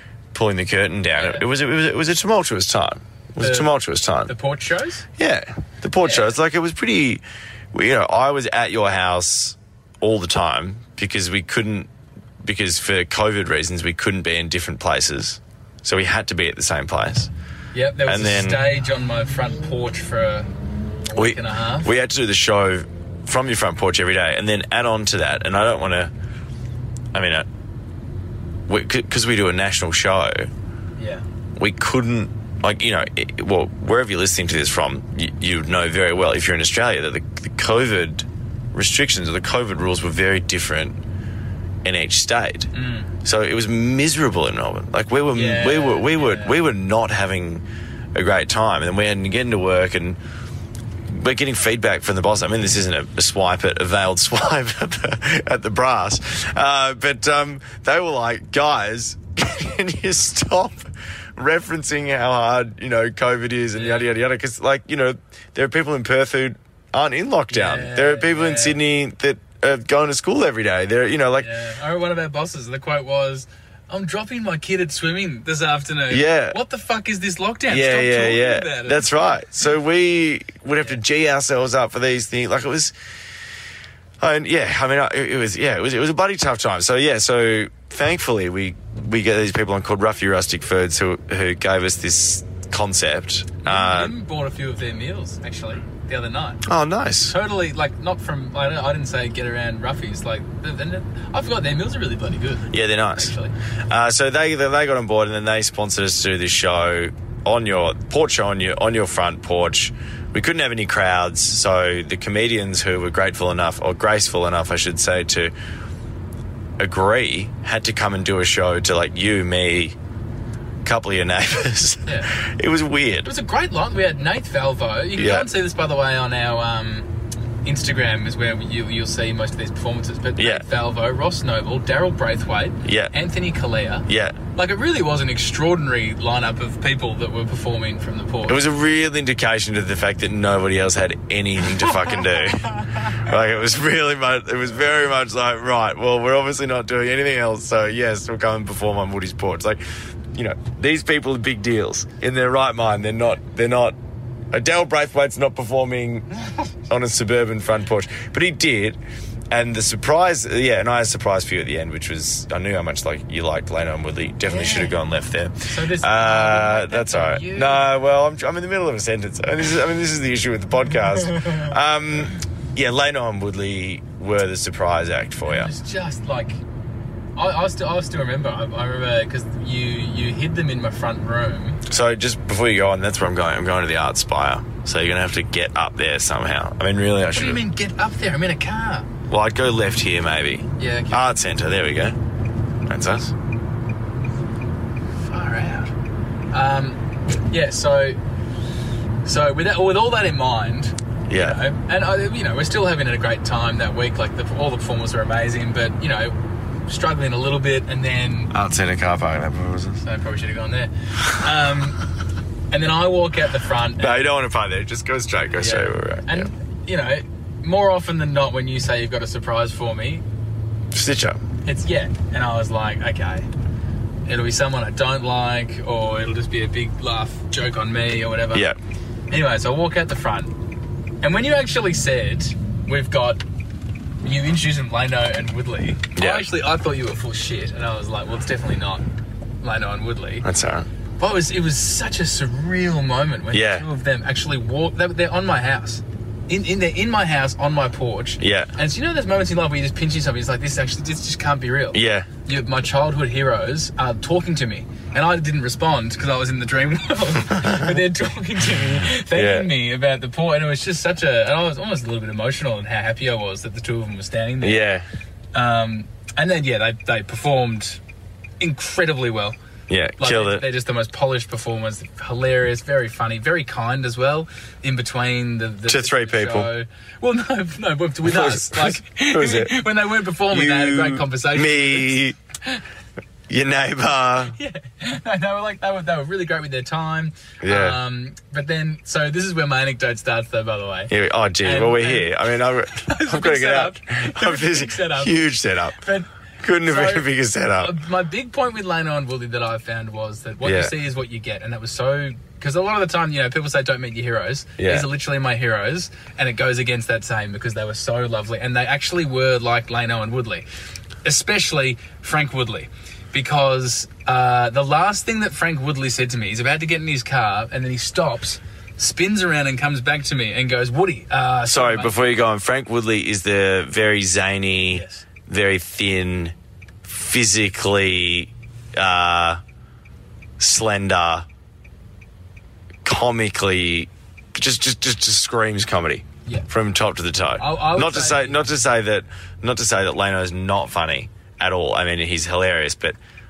pulling the curtain down, it, Yeah. was it was it was a tumultuous time. It was a The- tumultuous time. the port shows. Yeah, the port Yeah. shows. Like it was pretty. You know, I was at your house all the time because we couldn't because for COVID reasons we couldn't be in different places, so we had to be at the same place. Yep, there was And a then- stage on my front porch for a week we and a half. we had to do the show from your front porch every day, and then add on to that. And I don't want to. I mean, because we, do a national show, Yeah. we couldn't. Like you know, it, well, wherever you're listening to this from, you, you know very well if you're in Australia that the, the COVID restrictions or the COVID rules were very different in each state. So it was miserable in Melbourne. Like we were, Mm. Yeah, we were, we were, yeah. we were not having a great time. And then we had to get into work and we're getting feedback from the boss. I mean, this isn't a, a swipe at a veiled swipe at the, at the brass, uh, but um, they were like, guys, can you stop referencing how hard you know COVID is and yada yada yada? Because like you know, there are people in Perth who aren't in lockdown. Yeah, there are people in yeah. Sydney that are going to school every day. They're you know like. Yeah. I remember one of our bosses, the quote was, I'm dropping my kid at swimming this afternoon. Yeah. What the fuck is this lockdown? yeah, Stop yeah, talking yeah. about it. That's right. So we would have to g ourselves up for these things. Like it was, and yeah, I mean, I- it it was yeah, it was it was a bloody tough time. So yeah, so thankfully we we get these people on called Ruffy Rustic Foods who who gave us this concept. I Uh, even bought a few of their meals, actually, the other night. oh, nice. Totally, like, not from, I, don't, I didn't say get around Ruffy's. Like, they- they- I forgot their meals are really bloody good. Yeah, they're nice. Actually. Uh, so they they they got on board and then they sponsored us to do this show on your porch show on your on your front porch. We couldn't have any crowds, so the comedians who were grateful enough or graceful enough, I should say, to agree had to come and do a show to like you, me, a couple of your neighbours. Yeah. it was It weird. was a great line. We had Nate Valvo. You can Yeah. go and see this, by the way, on our um, Instagram is where you, you'll see most of these performances. But Yeah. Nate Valvo, Ross Noble, Daryl Braithwaite, Yeah. Anthony Kalea. Yeah. Like, it really was an extraordinary lineup of people that were performing from the porch. It was a real indication of the fact that nobody else had anything to fucking do. like it was really much. It was very much like right. Well, we're obviously not doing anything else, so yes, we'll come and perform on Woody's porch. Like, you know, these people are big deals in their right mind. They're not. They're not. Adele Braithwaite's not performing on a suburban front porch, but he did. And the surprise, yeah, and I had a surprise for you at the end, which was I knew how much like you liked Leno and Woodley. Definitely Yeah. should have gone left there. So does- uh, that's all right. You- No, Uh, well, I'm, I'm in the middle of a sentence. And this is, I mean, this is the issue with the podcast. Um, yeah, Leno and Woodley were the surprise act for you. It was just like I, I still I still remember. I, I remember because you you hid them in my front room. So just before you go on, that's where I'm going. I'm going to the Art Spire. So you're gonna have to get up there somehow. I mean, really, I What do should. you have- mean? Get up there! I'm in a car. Well, I'd go left here maybe. Yeah, okay. Art Centre. There we go. That's us. far out. Um, yeah. So so with that, with all that in mind, Yeah. know, and I, you know we're still having a great time that week. Like the, all the performers are amazing, but you know struggling a little bit, and then Art Centre car park. That was us. so I probably should have gone there. Um, and then I walk out the front. and- No, you don't want to park there. Just go straight. Go straight. Yeah. We're right. And you know, more often than not, when you say you've got a surprise for me, yeah. Stitch up. it's yeah. And I was like, okay, it'll be someone I don't like, or it'll just be a big laugh joke on me, or whatever. Yeah. Anyway, so I walk out the front, and when you actually said we've got. You introducing Leno and Woodley. Yeah. I actually I thought you were full shit, and I was like, well, it's definitely not Leno and Woodley. That's all right. But it was it was such a surreal moment when Yeah. the two of them actually walk. They're, they're on my house, in in they're in my house on my porch. Yeah. And so you know those moments in life where you're just pinching something. It's like this actually this just can't be real. Yeah. You, my childhood heroes are talking to me, and I didn't respond because I was in the dream world. but they're talking to me, thanking Yeah. me about the port, and it was just such a. And I was almost a little bit emotional in how happy I was that the two of them were standing there. Yeah. Um, and then yeah, they they performed incredibly well. Yeah. Like, Killed they're, it. they're just the most polished performers, hilarious, very funny, very kind as well. In between the, the To three the people. show. Well, no, no, with, with Who us. was- Like who was it? when they weren't performing, they had a great conversation. Me, your neighbour. No, they were like they were, they were really great with their time. Yeah. Um, but then, so this is where my anecdote starts, though. By the way. Yeah, we- oh, gee. And- well, we're and- here. I mean, I've, I've got to big get out. setup. I'm Big busy. setup. Huge setup. But Couldn't have been so- a bigger setup. my big point with Leno and Woolley that I found was that what Yeah. you see is what you get, and that was so. Because a lot of the time, you know, people say don't meet your heroes. Yeah. These are literally my heroes, and it goes against that saying because they were so lovely, and they actually were like Leno and Woodley, especially Frank Woodley, because uh, the last thing that Frank Woodley said to me, he's about to get in his car, and then he stops, spins around and comes back to me and goes, Woody, uh, Sorry, mate." before you go on, Frank Woodley is the very zany, Yes. very thin, physically uh, slender, comically just just just, just screams comedy. Yeah. From top to the toe. I- I would not to say- say not to say that not to say that Leno is not funny at all. I mean, he's hilarious, but